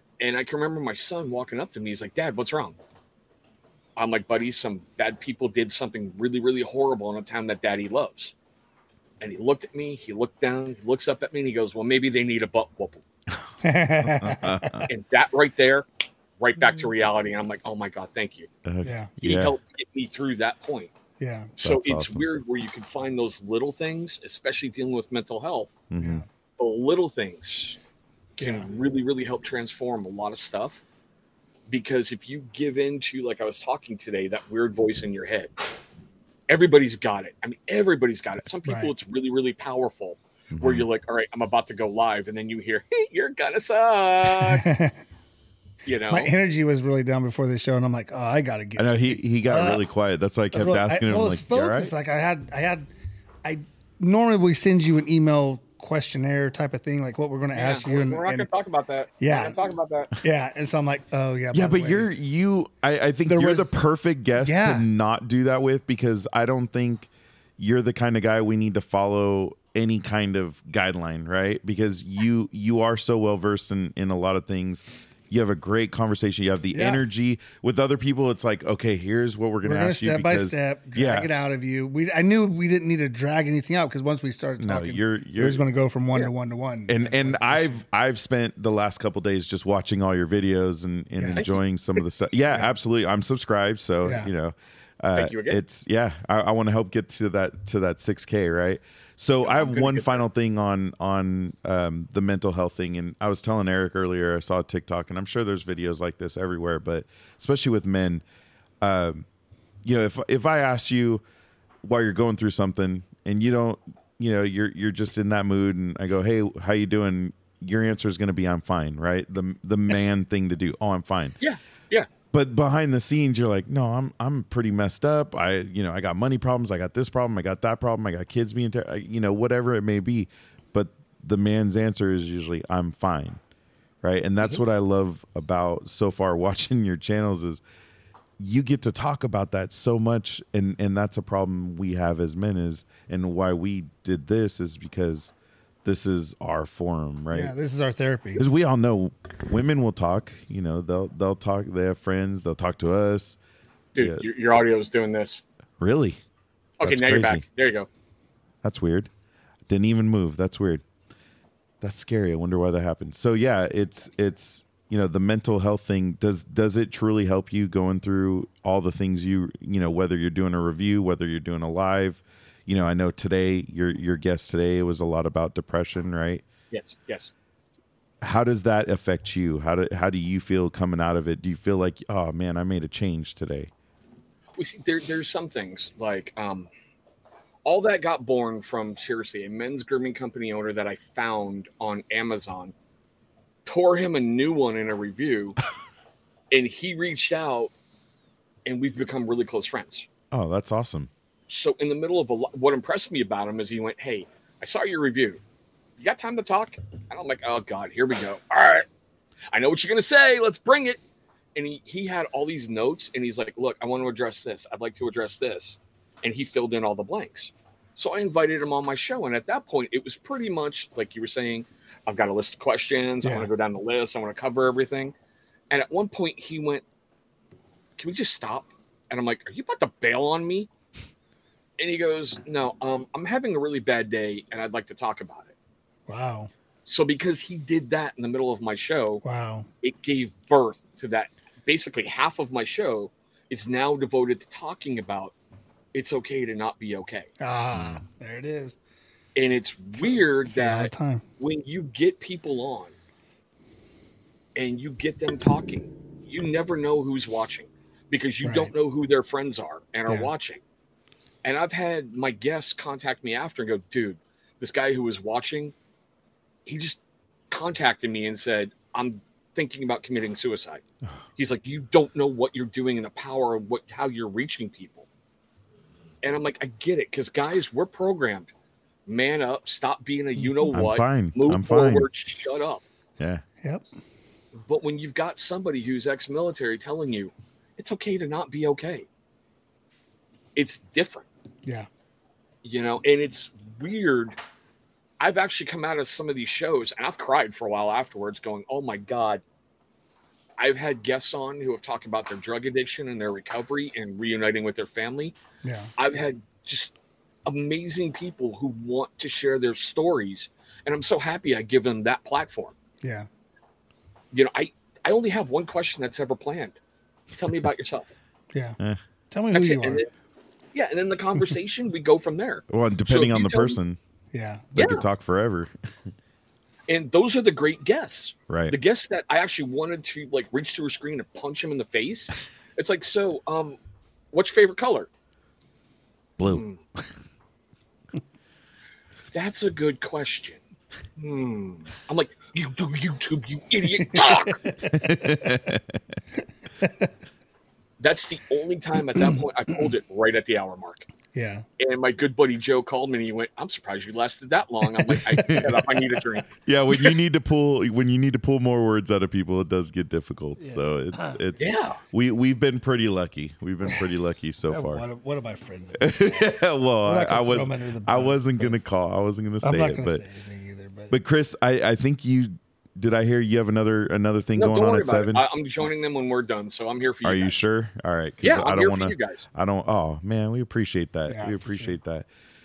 and i can remember my son walking up to me he's like dad what's wrong i'm like buddy some bad people did something really really horrible in a town that daddy loves and he looked at me he looked down he looks up at me and he goes well maybe they need a butt whooping Uh-huh. and that right there right back to reality and i'm like oh my god thank you Uh, yeah. he yeah helped get me through that point Yeah. so That's it's awesome. weird where you can find those little things especially dealing with mental health Mhm. the little things can Yeah. really really help transform a lot of stuff because if you give in to like i was talking today that weird voice in your head everybody's got it i mean everybody's got it some people Right. it's really really powerful where Mhm. you're like all right i'm about to go live and then you hear hey, you're gonna suck you know My energy was really down before the show, and I'm like, oh, I gotta get. i know he he got Uh, really quiet that's why i kept Well, asking I, him well, like it's "You all focused. right?" Like I had, I had, I normally we send you an email questionnaire type of thing, like what we're going to Yeah, ask you, and, we're not and- gonna talk about that Yeah. we're not gonna talk about that yeah. And so I'm like, oh yeah, yeah by the but way. you're you i, I think There you're was- the perfect guest Yeah. to not do that with because i don't think you're the kind of guy we need to follow any kind of guideline right because you you are so well versed in in a lot of things you have a great conversation you have the Yeah. energy with other people it's like okay here's what we're we're gonna going to ask you step by because step drag yeah it out of you. We I knew we didn't need to drag anything out because once we started no talking, you're it you're was going to go from one to one to one. and and I've I've spent the last couple days just watching all your videos and, and Yeah. Thank enjoying some of the stuff. Yeah, absolutely. I'm subscribed, so Yeah. you know. Uh, Thank you again. It's yeah. I, I want to help get to that to that 6K, right? So I have gonna one get final thing on on um, the mental health thing, and I was telling Eric earlier. I saw a TikTok, and I'm sure there's videos like this everywhere, but especially with men you know, if if I ask you while you're going through something and you don't, you know, you're you're just in that mood, and I go, "Hey, how you doing?" Your answer is going to be, "I'm fine," right? The the man thing to do. Oh, I'm fine. yeah yeah But behind the scenes, you're like, "No, I'm I'm pretty messed up. I you know, I got money problems. I got this problem. I got that problem. I got kids being, ter- I- you know, whatever it may be." But the man's answer is usually, "I'm Mm-hmm. fine." Right. And that's what I love about so far watching your channels is you get to talk about that so much and and that's a problem we have as men is and why we did this is because this is our forum right Yeah, this is our therapy. because we all know women will talk you know they'll they'll talk they have friends they'll talk to us Dude, Yeah. your, your audio is doing this. really Okay, That's now you're crazy. back. There you go. That's weird. Didn't even move. That's weird. That's scary. I wonder why that happened. So yeah, it's it's you know the mental health thing does does it truly help you going through all the things you you know whether you're doing a review whether you're doing a live you know I know today your your guest today was a lot about depression right Yes, yes. how does that affect you how do how do you feel coming out of it do you feel like oh man I made a change today we see there, there's some things like um, all that got born from seriously a men's grooming company owner that I found on Amazon tore him a new one in a review and he reached out and we've become really close friends. oh that's awesome So in the middle of a lot, what impressed me about him is he went, Hey, I saw your review. You got time to talk? And I'm like, Oh God, here we go. All right. I know what you're gonna say. Let's bring it. And he, he had all these notes and he's like, Look, I want to address this. I'd like to address this. And he filled in all the blanks. So I invited him on my show. And at that point, it was pretty much like you were saying, I've got a list of questions. I Yeah. want to go down the list. I want to cover everything. And at one point he went, Can we just stop? And I'm like, Are you about to bail on me? And he goes, No, um, I'm having a really bad day and I'd like to talk about it. Wow. So because he did that in the middle of my show, Wow. it gave birth to that basically half of my show is now devoted to talking about it's okay to not be okay. Ah, there it is. And it's weird Say it all the that time. when you get people on and you get them talking, you never know who's watching because you don't Right. know who their friends are and are Yeah. watching. And I've had my guests contact me after and go, dude, this guy who was watching, he just contacted me and said, I'm thinking about committing suicide. He's like, you don't know what you're doing and the power of what how you're reaching people. And I'm like, I get it, because guys, we're programmed. Man up, stop being Mm-hmm. a you know I'm what, fine. move I'm fine. forward, shut up. yeah Yep. But when you've got somebody who's ex-military telling you it's okay to not be okay, it's different, Yeah. you know, and it's weird. I've actually come out of some of these shows and I've cried for a while afterwards, going, Oh my God. I've had guests on who have talked about their drug addiction and their recovery and reuniting with their family. Yeah. I've had just amazing people who want to share their stories. And I'm so happy I give them that platform. Yeah. You know, I, I only have one question that's ever planned. Tell me about yourself. Yeah. Eh. Tell me That's who it. you And are. then, yeah. And then the conversation, we go from there. well and depending if on you the tell me- person Yeah. they Yeah. could talk forever And those are the great guests. right The guests that I actually wanted to like reach through a screen and punch him in the face. It's like, so, um, what's your favorite color? blue That's a good question. Hmm. I'm like, you do YouTube, you idiot. Talk. That's the only time at that point I pulled it right at the hour mark. Yeah. And my good buddy Joe called me and he went, I'm surprised you lasted that long. I'm like, I get up, I need a drink. Yeah, when you need to pull when you need to pull more words out of people, it does get difficult. Yeah. So it's it's Yeah. we we've been pretty lucky. We've been pretty lucky so Yeah, far. One of, one of my friends. well, We're I, not gonna I throw was him under the I bus, wasn't but- gonna call. I wasn't gonna say I'm not it, going but to say anything either, but, but Chris, I I think you did. I hear you have another another thing going on at seven. it. I, I'm joining them when we're done. So I'm here for you. Are you guys. sure? All right. 'cause Yeah, I'm I don't here want for you to. guys. I don't. Oh man, we appreciate that. Yeah, we for appreciate that.